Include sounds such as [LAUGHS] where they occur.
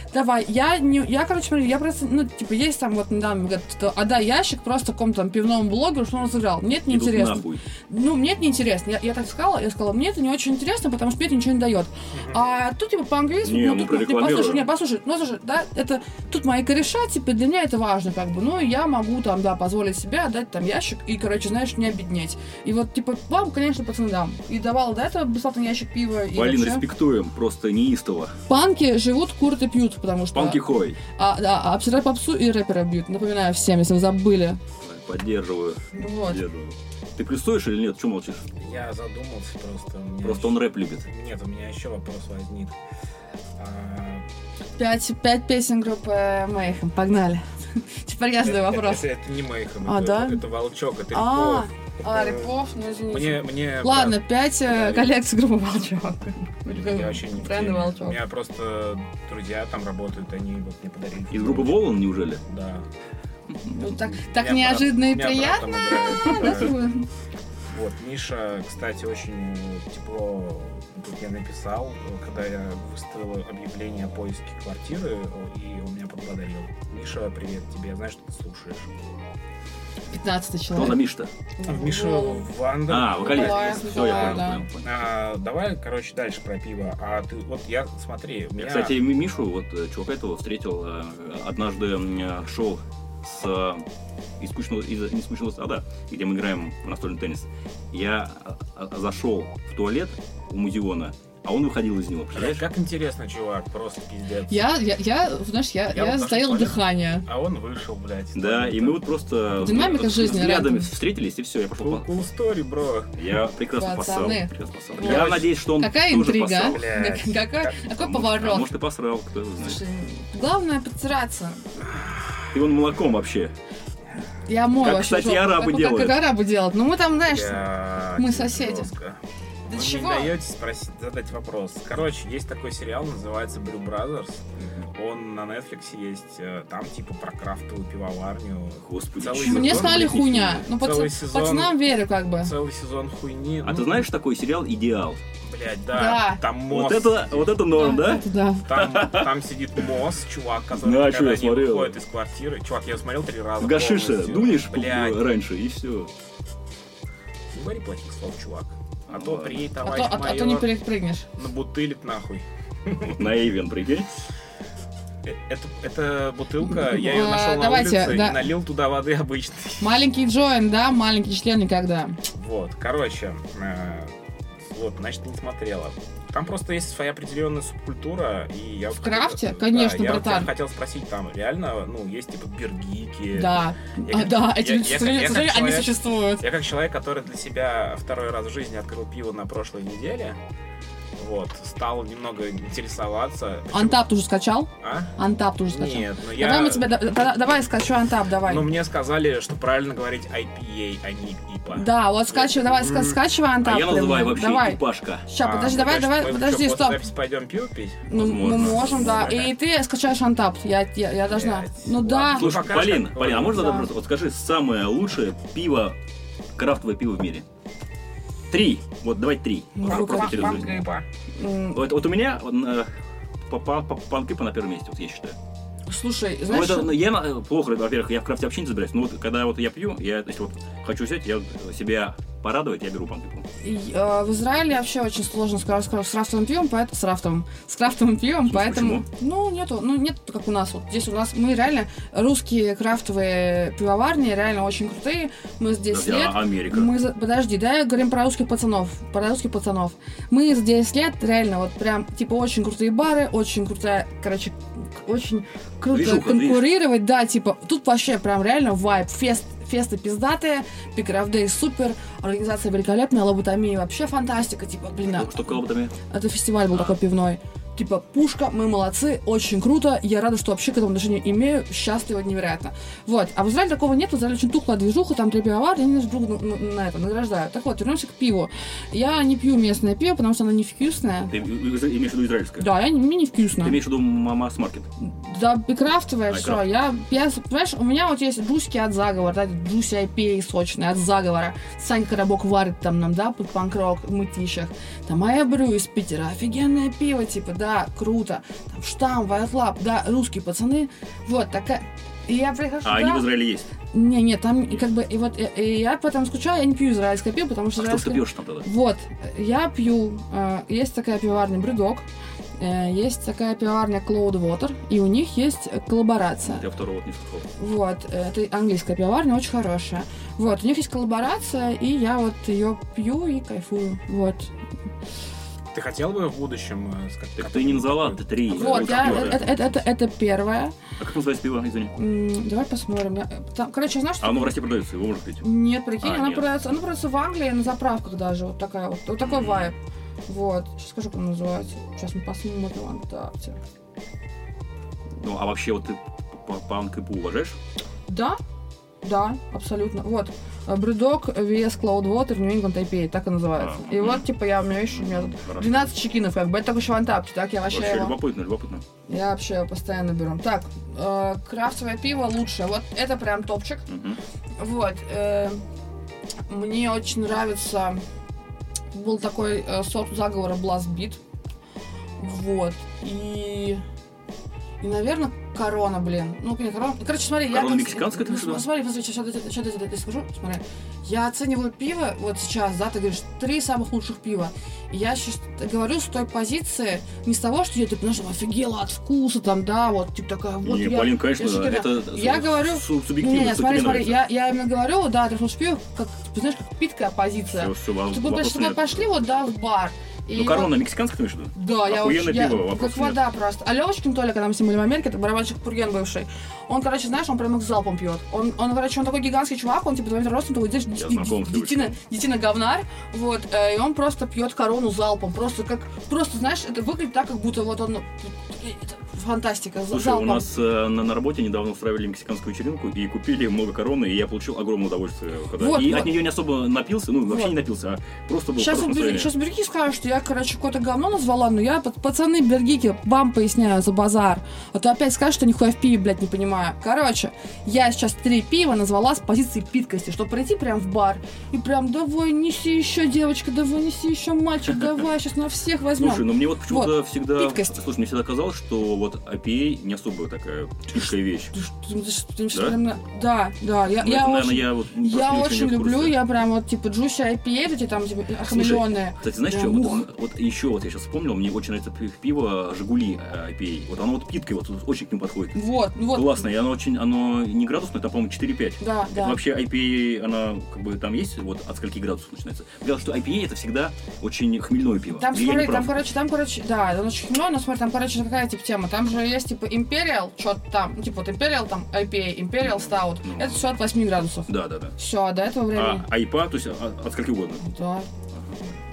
давай, я не, я короче, говорю, я просто, ну типа есть там вот недавно говорят, что отдай ящик просто какому-то там пивному блогеру, что он разыграл. Мне это не Идут интересно. нахуй. Ну мне это не интересно. Я, я так сказала, я сказала, мне это не очень интересно, потому что мне это ничего не дает. А тут типа по-английски, Не, ну, мы тут, ну, ты прорекламируем. послушай, не, послушай, ну слушай, да, это тут мои кореша, типа для меня это важно, как бы, ну и я могу там, да, позволить себе отдать там ящик и, короче, знаешь, не обеднеть. И вот типа вам, конечно, пацаны дам. И давала до этого бесплатный ящик пива. и Полин, вообще. респектуем, просто неистово. Панки живут, курят и пьют, потому что... Панки хой. А, да, а обсирают попсу и рэпера бьют. Напоминаю всем, если вы забыли. Поддерживаю. Вот. Следую. Ты плюсуешь или нет? Че молчишь? Я задумался просто. у меня Просто он рэп любит. ещё- Нет, у меня еще вопрос возник. А, Пять, пять песен группы Mayhem. Погнали. [LAUGHS] Теперь я задаю это- вопрос. Это, это не Мейхам, А, это, да? это Волчок, это А, Рябков. А, Это- Репов, ну Мне, извините. мне... Ладно, пять Да, э, коллекций группы Волчок. Я вообще не в Бренда теме. У Волчок. меня просто друзья там работают, они вот мне подарили. Из группы Волан, неужели? Да. Ну, так так У меня брат- неожиданно и у меня брат приятно. там [LAUGHS] Да, типа? играет, да. здорово. Вот, Миша, кстати, очень тепло тут я написал, когда я выставил объявление о поиске квартиры, и он меня поблагодарил. Миша, привет тебе, я знаю, что ты слушаешь. 15 Кто за человек. Миш-то? Миша Во. Ванда. А, вокалист. Николаев, Все, я Николаев, понял, да. понял, понял. А, давай, короче, дальше про пиво. А ты, вот я, смотри, у Я, меня... кстати, Ми- Мишу, вот э, чувака этого встретил э, однажды м, э, шел с э, из, скучного, из нескучного сада, где мы играем в настольный теннис. Я э, э, зашел в туалет у Музиона, а он выходил из него, Блядь, представляешь? как интересно, чувак, просто пиздец. Я, я, я, знаешь, я, Я я, вот даже затаила туалет. дыхание. А он вышел, блядь. Да, и мы вот просто Динамика вот жизни взглядами рядом. встретились, и все, я пошел. Cool, по- cool story, бро. Я прекрасно посрал. Пацаны. прекрасно посрал. Ой. Я надеюсь, что он а Какая тоже интрига, посрал. а? [LAUGHS] Блядь. Как- какой- А Какой может- А поворот. может и посрал, кто его знает. Слушай, главное подтираться. И он молоком вообще. Я мой Как, вообще. кстати, жопу. арабы как, делают. Как, как арабы делают. Ну мы там, знаешь, Блядь, мы это соседи. жестко. да Вы чего? не даете спросить, задать вопрос. Короче, есть такой сериал, называется Brew Brothers. Он на Netflix есть. э, Там типа про крафтовую пивоварню. Господи, Целый чё? Мне сезон слали хуйня. Ну пац- Целый сезон. пацанам верю как бы. Целый сезон хуйни. А ты знаешь такой сериал «Идеал»? Блять, да. Да. Там Вот мост. это, вот это норм, да? это да. Там, там сидит Мосс, чувак, который Знаю, что когда я они смотрел. выходят из квартиры. Чувак, я его смотрел три раза. В гашише полностью. дунешь Блядь, э, раньше, и все. не говори плохих слов, чувак. А Ну то ладно. при А товарищ то, а то- а то майор не перепрыгнешь. набутылит нахуй. На Эйвен, прикинь? Э, Это, это [LAUGHS] бутылка, я ее А, нашел на давайте, улице да. и налил туда воды обычной. [LAUGHS] Маленький Джоин, да, маленький член никогда. Вот, короче, э, вот, значит, не смотрела. Там просто есть своя определенная субкультура, и я... В вот крафте? хотел- Конечно, да, я вот братан. тебя хотел спросить, там реально, ну, есть типа бергики. Да. Я А, как- да, эти я- люди, я- к сожалению, я к сожалению, как они человек- существуют. Я как человек, который для себя второй раз в жизни открыл пиво на прошлой неделе, вот, стал немного интересоваться. Почему- Антап ты уже скачал? А? Антап ты уже скачал. А Нет, ну я... Ну, Давай мы тебя, да- да- давай скачу антап, давай. Но мне сказали, что правильно говорить IPA, а не IPA. Да, вот скачивай, давай, ска- М. скачивай антап. А я называю прям, вообще Давай. Ипашка. Сейчас, А, подожди, ну, давай, то есть давай, мы подожди, что, стоп. После записи пойдем пиво пить? Ну, мы Возможно. можем, да. Возможно. И ты скачаешь антап. Я, я, я должна. Блядь. Ну да. Ну, Слушай, пока Полин, что- Полин, а можно Да. вопрос? Вот скажи, самое лучшее пиво, крафтовое пиво в мире? Три. Вот, давай три. Ну, Просто пам- интересует. М, Вот вот у меня он, э, па- па- па- панкипа на первом месте, вот я считаю. Слушай, Ну, знаешь, это, ну, я э, плохо, во-первых, я в крафте вообще не забираюсь, но вот когда вот я пью, я, если вот хочу взять, я вот себя порадовать, я беру панкипу. и, э, в Израиле вообще очень сложно с, кра- с кра- с рафтовым пивом, поэтому с рафтовым, с крафтовым пивом, В смысле, поэтому ну нету, ну нет, как у нас вот здесь у нас мы реально русские крафтовые пивоварни реально очень крутые, мы здесь Подожди, лет а Америка. Мы за- Подожди, да, говорим про русских пацанов, про русских пацанов. Мы за 10 лет реально вот прям, типа, очень крутые бары, очень крутая, короче, к- очень круто Движуха, конкурировать, да, типа, тут вообще прям реально вайб, фест, фесты пиздатые, пикрафдей супер, организация великолепная, лоботомия вообще фантастика, типа, блин, а- Э, Что- Что колбами? это фестиваль был такой пивной. Типа, пушка, мы молодцы, очень круто, я рада, что вообще к этому отношение имею, счастлива невероятно. Вот, а в Израиле такого нет, в Израиле очень тухлая движуха, там три пивоварни, они друг друга на, на- на это награждают. Так вот, вернемся к пиву. Я не пью местное пиво, потому что оно не вкусное. Ты имеешь в виду израильское? Да, я, не- мне не Ты вкусно. имеешь в виду мамас маркет? Да, и крафтовое А, и все. Я, я, понимаешь, у меня вот есть джуски от заговора, да, джуси IPA сочные от заговора. Санька Коробок варит там нам, да, под панк-рок в мытищах. Там Айя Брю из Питера, офигенное пиво, типа, да, круто. Там Штам, White Lab, да, русские пацаны. Вот, такая... И я прихожу, А да. они в Израиле есть. Не, не, там и как бы, и вот, и, и я поэтому скучаю, я не пью израильское пиво, потому что А что ж ты израильское... пьешь там тогда? Вот, я пью, э, есть такая пивоварня Брюдок, э, есть такая пивоварня Cloud Water, и у них есть э, коллаборация. Я второго вот не слыхал. Вот, э, это английская пивоварня, очень хорошая. Вот, у них есть коллаборация, и я вот ее пью и кайфую. Вот. Ты хотел бы в будущем... э, с как- Так как ты это не будет? назвала три. Вот, я, Какое? это, это, это, это первое. А как называется пиво, извини? М, Давай посмотрим. Я- э, там- короче, я знаю, что... А оно в России продается, его можно пить. Нет, прикинь, А, она, нет. продается, она продается в Англии на заправках даже. Вот такая вот. Вот такой М. вайб. Вот. Сейчас скажу, как она называется. Сейчас мы посмотрим в Антарте. Ну, а вообще вот ты п- панк и пу уважаешь? Да, да, абсолютно. Вот. Брюдок VS Cloud Water New England IPA, так и называется. А, И мгм. вот, типа, я у меня еще нет. Хорошо. 12 чекинов, как бы, это только еще в Антапте, так я вообще, Вообще его- любопытно, любопытно. я вообще его постоянно беру. Так, э, крафтовое пиво лучше, вот это прям топчик. Мгм. Вот, э, мне очень нравится, был такой э, сорт заговора Blast Beat. Вот, и, и, наверное, корона, блин. Ну, не корона. Короче, смотри, я... Корона как- мексиканская, ты ну, имеешь в виду? Смотри, посмотри, сейчас я тебе скажу. Смотри, я оцениваю пиво вот сейчас, да, ты говоришь, три самых лучших пива. И Я сейчас говорю с той позиции, не с того, что я, типа, ну, что, офигела от вкуса, там, да, вот, типа, такая, вот не, я... Полин, конечно, я да, считаю, это Я су- говорю- су- субъективно. Не, не, что смотри, тебе смотри, нравится. я, я именно говорю, да, ты слушаешь пиво, как, ты знаешь, как питкая позиция. Всё, всё, во- Чтобы мы вопросов чтобы мы нет. пошли вот, да, в бар. И Ну, вот- корона мексиканская, ты имеешь в виду? да, я Охуенное очень- я- пиво, вопросов Как вода просто. А Левочкин Толя, когда мы с ним были в Америке, это барабанщик Пурген бывший, он, короче, знаешь, он прям их залпом пьет. Он, он, короче, он такой гигантский чувак, он типа 2 метра ростом, такой, знаешь, ди- ди- знаком с детина, Левочкиным. детина говнарь, вот, э, и он просто пьет корону залпом, просто как, просто, знаешь, это выглядит так, как будто вот он, э, это фантастика, за- Слушай, залпом. у нас э, на, на работе недавно устраивали мексиканскую вечеринку и купили много короны, и я получил огромное удовольствие. Когда... Вот, и вот. от нее не особо напился, ну, вообще Вот. не напился, а просто был Сейчас, в хорошем настроении. сейчас береги скажут, что я, короче, какое-то говно назвала, но я, пац- пацаны, берегите, вам поясняю за базар. А то опять скажут, что нихуя в пиве, блядь, не понимаю. Короче, я сейчас три пива назвала с позиции питкости, чтобы пройти прям в бар и прям давай неси еще, девочка, давай неси еще, мальчик, давай, сейчас на всех возьмем. Слушай, ну мне вот почему-то всегда... питкость. Слушай, мне всегда казалось, что вот IPA не особо такая питкая вещь. Ты ж- ты- ты ж- ты ж Да? прям на- да, да, я, Ну, я это, очень, наверное, я вот... я просто не очень в курсе. люблю, я прям вот типа джуси IPA, эти там типа охмеленные. Кстати, знаешь, Да, что? ух. Вот, вот еще вот я сейчас вспомнил, мне очень нравится пи- пиво Жигули э, IPA. Вот оно вот питкое, вот очень к ним подходит. Вот, ну вот, Классно, и оно очень, оно не градусное, там, по-моему, 4-5. да, Это да. Вообще IPA, она как бы там есть, вот от скольки градусов начинается. Дело, что IPA это всегда очень хмельное пиво. Там, Или я смотри, не прав? там, короче, там, короче, да, оно очень хмельное, но смотри, там, короче, какая типа тема. Там же есть, типа, Imperial, что-то там, ну, типа, вот Imperial, там, IPA, Imperial Stout. Ну. Это все от 8 градусов. Да, да, да. Все, до этого времени. А IPA, то есть а- от скольки угодно. Да.